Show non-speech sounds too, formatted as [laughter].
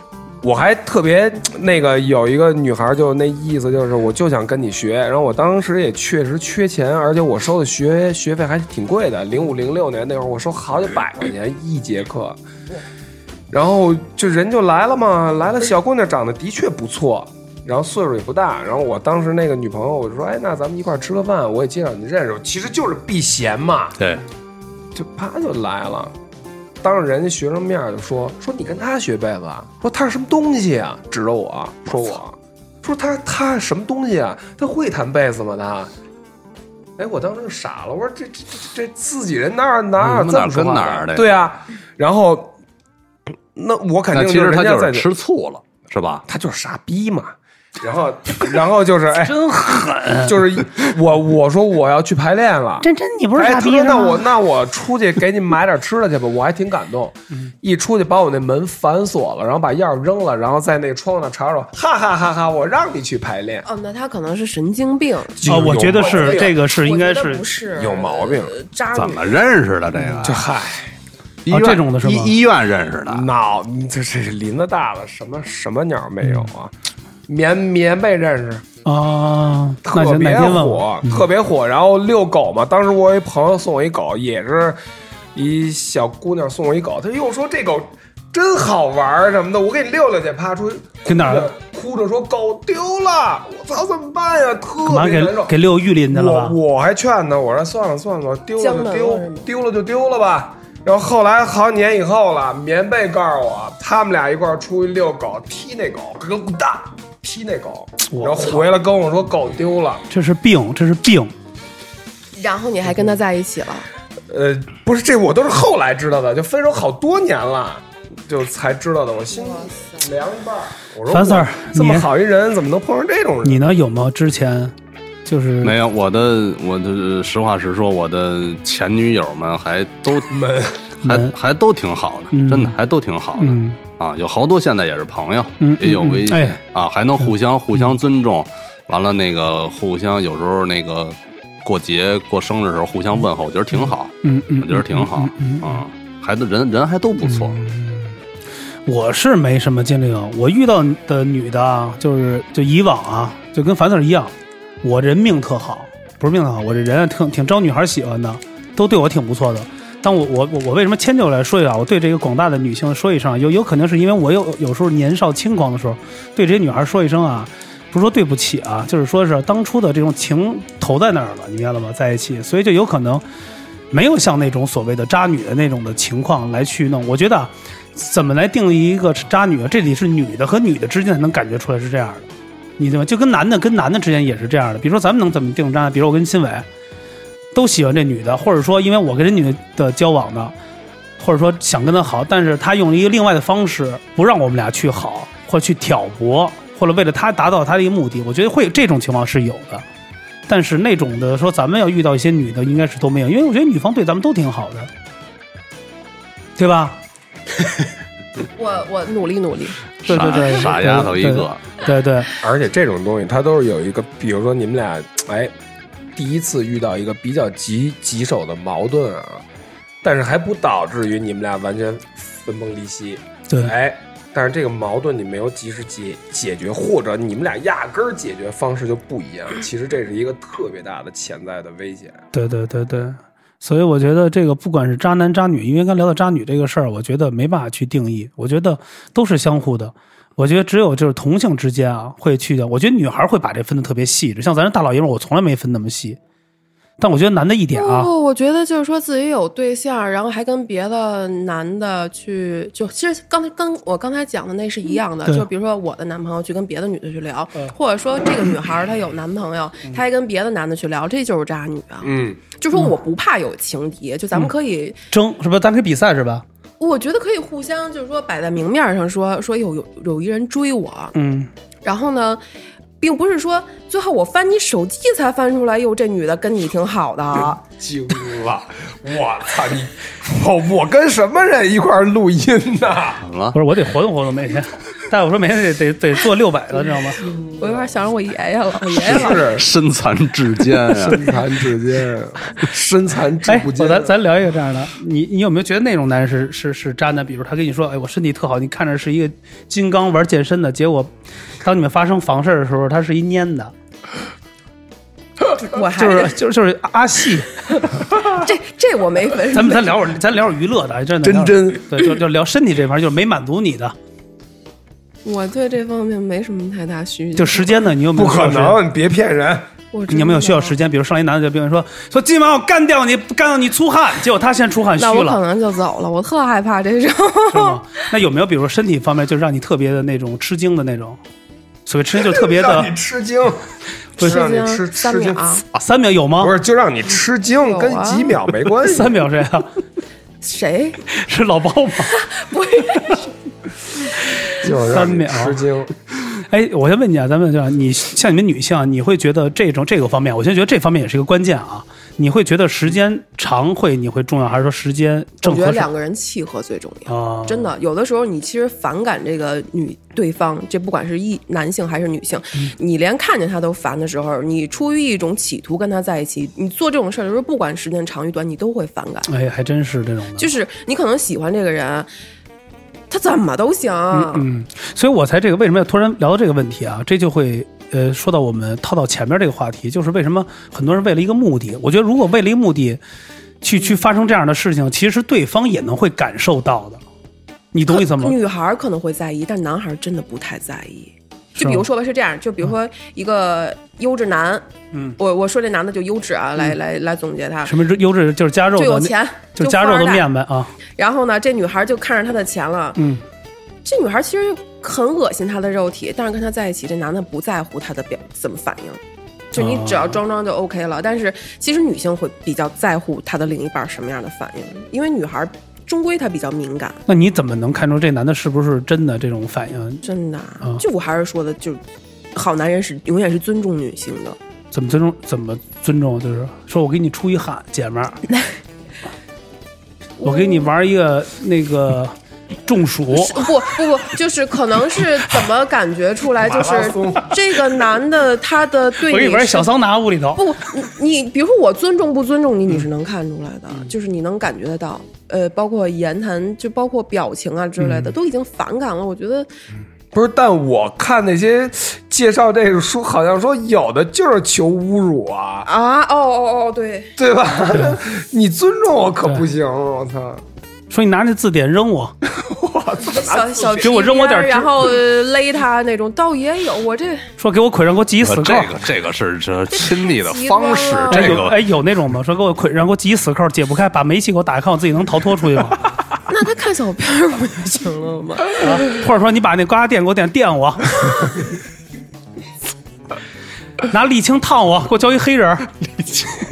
我还特别那个有一个女孩，就那意思就是我就想跟你学，然后我当时也确实缺钱，而且我收的学学费还挺贵的，零五零六年那会儿我收好几百块钱一节课，然后就人就来了嘛，来了小姑娘长得的确不错。然后岁数也不大，然后我当时那个女朋友，我就说，哎，那咱们一块儿吃个饭，我也介绍你认识，其实就是避嫌嘛。对，就啪就来了，当着人家学生面儿就说说你跟他学被子啊，说他是什么东西啊？指着我说我，说他他什么东西啊？他会弹贝斯吗？他？哎，我当时就傻了，我说这这这这自己人哪儿哪儿嗯这么说话哪儿跟哪儿的呀对啊，然后那我肯那定其就是实他人家就在是吃醋了，是吧？他就是傻逼嘛。然后，然后就是哎，真狠！就是我我说我要去排练了，真真，你不是哎，傻他逼说是那我吗？那我出去给你买点吃的去吧，我还挺感动。嗯一出去把我那门反锁了，然后把钥匙扔了，然后在那个窗户上查查，哈哈哈哈！我让你去排练，哦，那他可能是神经病，啊，我觉得有毛是病这个是应该我觉得是不是有毛病呃渣怎女么认识的这个？就嗨，医院哦这种的是吗嗯医医院认识的，脑你这这林子大了，什么什么鸟没有啊？棉棉被认识，啊，那特行哪别天问火我，。嗯特别火。然后遛狗嘛，当时我有一朋友送我一狗，也是一小姑娘送我一狗，她又说这狗真好玩儿什么的，我给你遛遛去，趴出去跟哪儿了哭着说狗丢了，我操，怎么办呀？特干嘛别给难受。给六玉林去了我吧？我还劝他，我说算了算了，丢了江就南丢了是吗，丢了就丢了吧。然后后来好几年以后了，棉被告诉我，他们俩一块儿出去遛狗，踢那狗，给我滚蛋，踢那狗，然后回来跟我说狗丢了。这是病，这是病。然后你还跟他在一起了，呃，不是，这我都是后来知道的，就分手好多年了，就才知道的。我心里凉一半儿。我说樊 Sir，我这么你好一人，怎么能碰上这种人？你呢？有吗？之前就是没有我的我的实话实说，我的前女友们还都 [laughs] 们还嗯还都挺好的，嗯真的还都挺好的、嗯啊，有好多现在也是朋友，嗯也有嗯嗯微信、哎啊，还能互相、互相尊重，完了那个互相有时候那个过节过生日的时候互相问候，我觉得挺好，嗯嗯，我觉得挺好，嗯嗯嗯啊，还都人人还都不错，我是没什么经历啊，我遇到的女的啊，就是就以往啊，就跟樊 Sir 一样，我人命特好，不是命特好，我这人啊挺挺招女孩喜欢的，都对我挺不错的。但我我我我为什么迁就来说一下？我对这个广大的女性说一声啊，有有可能是因为我有有时候年少轻狂的时候，对这些女孩说一声啊，不是说对不起啊，就是说是当初的这种情投在那儿了，你明白了吗？在一起，所以就有可能没有像那种所谓的渣女的那种的情况来去弄。我觉得啊，怎么来定义一个渣女啊？这里是女的和女的之间才能感觉出来是这样的，你对吗？就跟男的跟男的之间也是这样的。比如说咱们能怎么定渣？比如我跟新伟都喜欢这女的，或者说因为我跟这女的交往呢，或者说想跟她好，但是她用了一个另外的方式不让我们俩去好，或者去挑拨，或者为了她达到她的一个目的，我觉得会有这种情况是有的。但是那种的说，咱们要遇到一些女的，应该是都没有，因为我觉得女方对咱们都挺好的，对吧？我我努力努力，对对对，傻傻丫头一个，对对，而且这种东西，它都是有一个，比如说你们俩，哎，第一次遇到一个比较棘棘手的矛盾啊，但是还不导致于你们俩完全分崩离析。对哎，但是这个矛盾你没有及时解解决，或者你们俩压根儿解决方式就不一样，其实这是一个特别大的潜在的危险。对对对对，所以我觉得这个不管是渣男渣女，因为刚聊到渣女这个事儿，我觉得没办法去定义，我觉得都是相互的。我觉得只有就是同性之间啊，会去的。我觉得女孩会把这分的特别细致，像咱这大老爷们儿，我从来没分那么细。但我觉得男的一点啊，不，我觉得就是说自己有对象，然后还跟别的男的去，就其实刚才跟我刚才讲的那是一样的，嗯对嗯就比如说我的男朋友去跟别的女的去聊，或者说这个女孩儿她有男朋友，她还跟别的男的去聊，这就是渣女啊。嗯，嗯就说我不怕有情敌，就咱们可以，争是吧？咱可以比赛是吧？我觉得可以互相就是说摆在明面上说说有有有一人追我，嗯，然后呢，并不是说最后我翻你手机才翻出来，哟，这女的跟你挺好的啊，嗯惊了！我操 [laughs] 你！我我跟什么人一块儿录音 [laughs] 呢、怎么了不？是我得活动活动每天。 [laughs] 大夫说每天得得得做六百个，知道吗？我有点想着我爷 [laughs] 爷了，我爷爷老是 [laughs] 身残志坚啊呀、身残志坚，身残志哎不，我坚。咱咱聊一个这样的，你你有没有觉得那种男人是是是渣男？比如他跟你说，哎，我身体特好，你看着是一个金刚玩健身的，结果当你们发生房事儿的时候，他是一蔫的，我还就是就是就是阿细。这这我没分，咱们咱聊会儿，咱聊会儿娱乐的，哎真的真真对，就就聊身体这方面，就是没满足你的，我对这方面没什么太大需求，就时间呢，你有没不有需可要时间？能，你别骗人。我真你有没有需要的时间？比如上一男的就病人说说今晚我干掉你，干掉你出汗，结果他先出汗虚那我可了，能就走了，我特害怕这种。是吗？那有没有比如说身体方面就让你特别的那种吃惊的那种？所谓吃惊就 [laughs] 特别让你的吃惊， [laughs] 不是让你吃三吃惊，秒，啊三秒有吗 [laughs] 不？是就让你吃惊，啊跟几秒没关系。 [laughs] 三秒谁啊？谁？ [laughs] 是老包吗？不是就是让你吃惊，哎，我先问你啊，咱们就你像你们女性啊，你会觉得这种这个方面，我先觉得这方面也是一个关键啊。你会觉得时间长会你会重要，还是说时间我正觉得合适两个人契合最重要。啊？真的，有的时候你其实反感这个女对方，这不管是一男性还是女性，嗯你连看见他都烦的时候，你出于一种企图跟他在一起，你做这种事儿的时候，不管时间长与短，你都会反感。哎，还真是这种的。就是你可能喜欢这个人，他怎么都行，嗯，所以我才这个为什么要突然聊到这个问题啊？这就会呃说到我们套到前面这个话题，就是为什么很多人为了一个目的，我觉得如果为了一个目的去去发生这样的事情，其实对方也能会感受到的，你懂我意思吗？女孩儿可能会在意，但男孩儿真的不太在意。是就吗比如说吧，是这样，就比如说一个优质男，嗯，我我说这男的就优质啊，来来来总结他，什么优质嗯就是加肉啊就有的，钱，就就加肉富的二代。面呗啊，然后呢，这女孩儿就看上他的钱了，嗯，这女孩儿其实很恶心他的肉体，但是跟他在一起，这男的不在乎他的表怎么反应。就你只要装装就 OK 了，但是其实女性会比较在乎她的另一半儿什么样的反应，因为女孩儿终归她比较敏感，那你怎么能看出这男的是不是真的这种反应？真的啊，嗯就我还是说的，就是好男人是永远是尊重女性的。怎么尊重？怎么尊重？就是说我给你出一汗，姐们 [laughs] 儿，我给你玩一个那 [laughs] 个中暑。不不不，就是可能是怎么感觉出来，就是这个男的他的对我给你你玩是小桑拿屋里头，不，你你比如说我尊重不尊重你，你是能看出来的，就是你能感觉得到。呃，包括言谈，就包括表情啊之类的，都已经反感了。我觉得不是？但我看那些介绍这个书，好像说有的就是求侮辱啊，啊，哦哦哦，对，对吧？ [laughs] 你尊重我可不行，我操！说你拿那字典扔我，小小给我屁扔我颠儿点儿然汁后呃 [laughs] 勒他那种，倒也有。我这说给我捆上，给我挤一死呃这扣。个这个是这亲密的方式，太哎这有个哎有那种吗？说给我捆上，给我挤一死扣，解不开，把煤气给我打开，看我自己能逃脱出去吗？ [laughs] 那他看小片儿不就行了吗？啊或者说你把那高压电给我电电我，拿沥青烫我，给我浇一黑人儿。